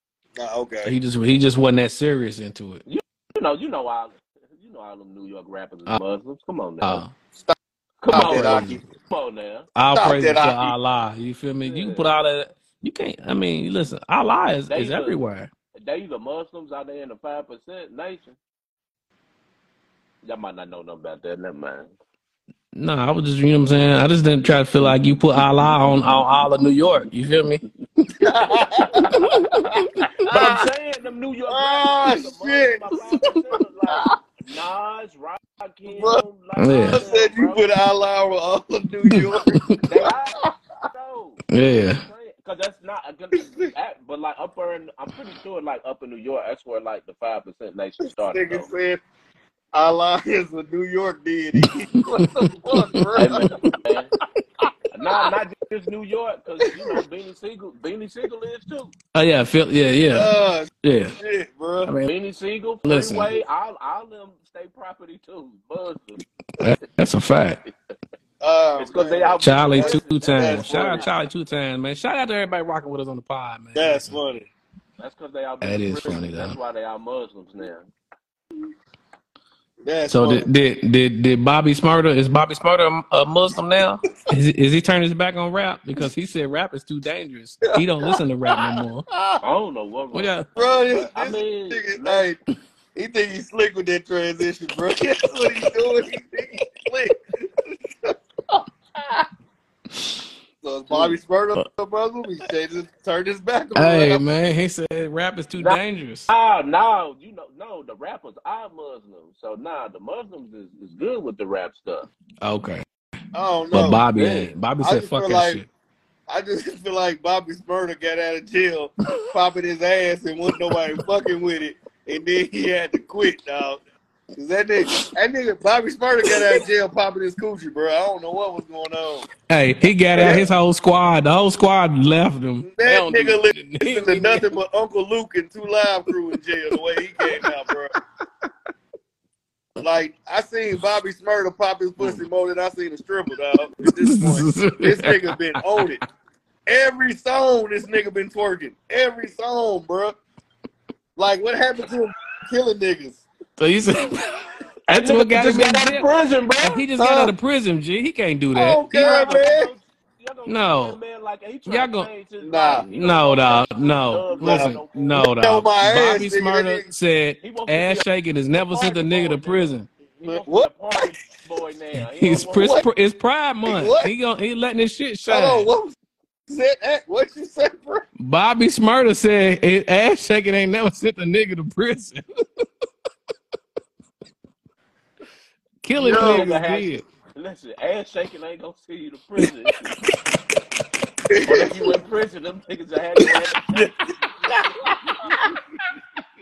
Nah, okay. Uh, he just he just wasn't that serious into it. You know, you know all, you know all them New York rappers Uh, are Muslims. Come on now, Uh, come Stop on, that, now. Aki. come on now. All Stop praises that, to Aki. Allah. You feel me? You can Yeah. put all that. You can't. I mean, listen. Allah is, They is look- everywhere. They either Muslims out there in the five percent nation. Y'all might not know nothing about that. Never mind. No, I was just you know what I'm saying. I just didn't try to feel like you put Allah on on all of New York. You feel me? But I'm saying them New York Ah, rappers, the shit. Muslims are 5%, like Nas, Rakim, Bro, like all Yeah. I them, said you bro. put Allah on all of New York. They are, though. Yeah. Cause that's not a good act, but like up in, I'm pretty sure like up in New York, that's where like the five percent nation started. nigga Though. said Allah is a New York deity. what the fuck, Hey bro? man, man. not not just New York, cause you know Beanie Siegel, Beanie Siegel is too. Oh yeah. Feel yeah yeah Ah, yeah. shit, bro. I mean, Beanie Siegel, Listen. Freeway, all all them state property too. Buzzing. that- that's a fact. Oh, It's cause they man. out. Charlie that's- two times. that's Shout out funny. Charlie two times, man. Shout out to everybody rocking with us on the pod, man. That's Listen, funny. That's because they all That been is Christians. funny, though. That's why they are Muslims now. That's So funny. did, did did did Bobby Smarter is Bobby Smarter a Muslim now? Is he, is he turning his back on rap because he said rap is too dangerous? He don't listen to rap no more. Ah, I don't know what. What y'all- bro, this, I this mean, nigga, man, like, he think he's slick with that transition, bro. That's what he's doing. He think he's slick. so is Bobby Spurter a Muslim? He changed his, turned his back on Hey him. man, he said rap is too Nah. dangerous. Ah, no, you know, no, the rappers are Muslims. So, nah, the Muslims is, is good with the rap stuff. Okay. I don't know. But Bobby man. ain't. Bobby I said, just "Fuck feel that like- shit." I just feel like Bobby Smurda got out of jail, popping his ass, and wasn't nobody fucking with it, and then he had to quit, dog. Cause that nigga, that nigga Bobby Smurda got out of jail, popping his coochie, bro. I don't know what was going on. Hey, he got out his whole squad. The whole squad left him. That don't do nigga nothing. li- listened to nothing but Uncle Luke and Two Live Crew in jail the way he came out, bro. Like I seen Bobby Smurda pop his pussy more than I seen a stripper, dog. At this point. This nigga been on it. Every song this nigga been twerking. Every song, bruh. Like what happened to him killing niggas? so you said that's That what nigga got just him out of got out of jail. prison, bro. He just got out of prison, G. He can't do that. Okay, man. Y'all gonna No. treat that Man, like, he Y'all trying gon- to change his Nah. life. He No, don't dog. want No. that shit. Listen, Dog, no, oh, on dog. my ass, Bobby nigga. Smyrna said He wants to be ass a shaking has never sent a party nigga boy, to nigga. prison. He wants to be What? a party boy now. He He's don't want it's, What? pr- it's Pride Month. What? He gon' he letting his shit shine. Hold on, what was said that? What you said, bruh? Bobby Smyrna said his ass shaking ain't never sent a nigga to prison. Killing Yo. Nigga niggas has- did. Listen, ass shaking ain't gonna see you to prison. but if you in prison, them niggas that had your ass